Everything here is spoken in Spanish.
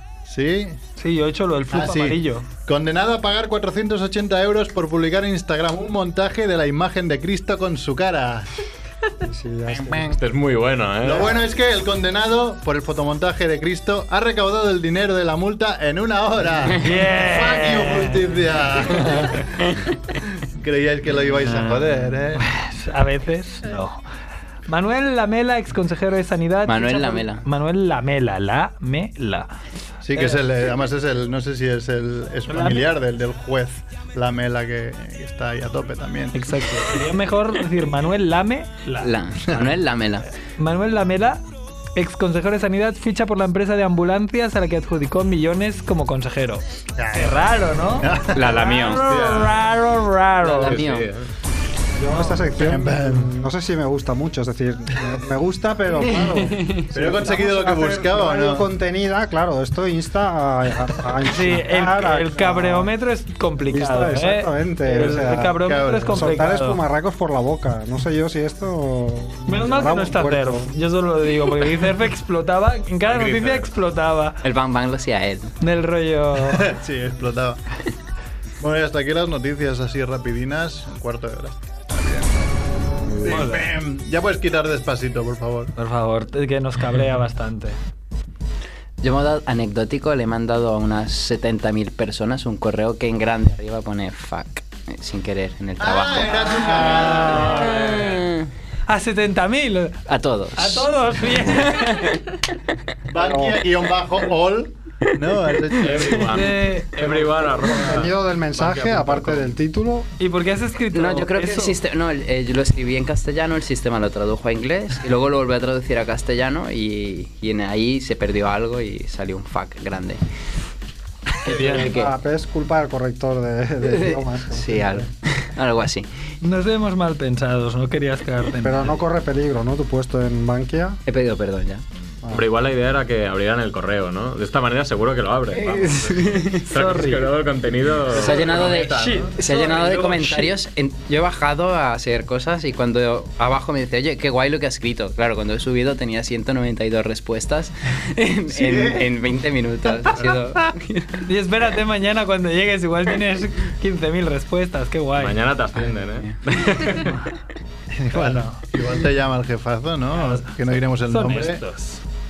¿Sí? Sí, yo he hecho lo del flujo Ah, sí. amarillo. Condenado a pagar 480 euros por publicar en Instagram un montaje de la imagen de Cristo con su cara. Sí, ya está. Este es muy bueno, ¿eh? Ah. Lo bueno es que el condenado por el fotomontaje de Cristo ha recaudado el dinero de la multa en una hora. Bien. ¡Fuck you, justicia! Creíais que lo ibais Ah. a joder, ¿eh? Pues, A veces, no. Manuel Lamela, ex consejero de Sanidad. Manuel ficha por- Lamela. Manuel Lamela, la mela. Sí, que es el. eh, Además, es el. No sé si es el. Es familiar del, del juez Lamela que, que está ahí a tope también. Exacto. Sería mejor decir Manuel Lame. La. La. Manuel Lamela. Manuel Lamela, ex consejero de Sanidad, ficha por la empresa de ambulancias a la que adjudicó millones como consejero. Qué raro, ¿no? La lamió. Raro, raro, raro. La Sí, sí, mío. ¿eh? Yo esta sección mm, no sé si me gusta mucho, es decir, me- me gusta, pero claro. Pero he conseguido lo que Hacer buscaba, radio ¿no? contenida, claro, esto insta a, a- a Sí, el, insultar, a- el cabreómetro es complicado. Listo, ¿eh? exactamente, El, o sea, el cabreómetro cabrón, es a soltar complicado. espumarracos por la boca. No sé yo si esto. Menos mal que no está cero. Cerf. Yo solo lo digo, porque Cerf explotaba. En cada Angry noticia Cerf. explotaba. El Bang Bang lo hacía él. Del rollo. sí, explotaba. Bueno, y hasta aquí las noticias así rapidinas. Un cuarto de hora. Pim, pim. Ya puedes quitar despacito, por favor. Por favor, que nos cabrea bastante. Yo modo anecdótico le he mandado a unas 70.000 personas un correo que en grande arriba pone fuck eh, sin querer en el trabajo. Ah, era tu cagada. Ah. A 70.000. A todos. A todos, bien. Bankia-all. No, has hecho- Eh, Everyone. Everyone arroba. Contenido del mensaje, aparte del título. ¿Y por qué has escrito No, yo creo que el eso? sistema. No, el- eh, yo lo escribí en castellano, el sistema lo tradujo a inglés y luego lo volvió a traducir a castellano y, y en ahí se perdió algo y salió un fuck grande. En el que- Ah, pero es culpa del corrector de, de idiomas. sí, algo, algo así. Nos vemos mal pensados, no querías quedarte en Pero no corre peligro, ¿no? Tu puesto en Bankia. He pedido Eh, perdón ya. Pero igual la idea era que abrieran el correo, ¿no? De esta manera seguro que lo abren. vamos. Pero Sorry. es que luego el contenido. Se ha llenado de, Shit. se ha llenado de Sorry, comentarios. En- yo he bajado a hacer cosas y cuando abajo me dice, oye, qué guay lo que has escrito. Claro, cuando he subido tenía 192 respuestas en, en- en 20 minutos. Ha sido- Y espérate mañana cuando llegues, igual tienes 15.000 respuestas, qué guay. Pues Mañana te ascienden, ¿eh? Igual no. Igual te llama el jefazo, ¿no? Que no diremos el Son nombre. estos.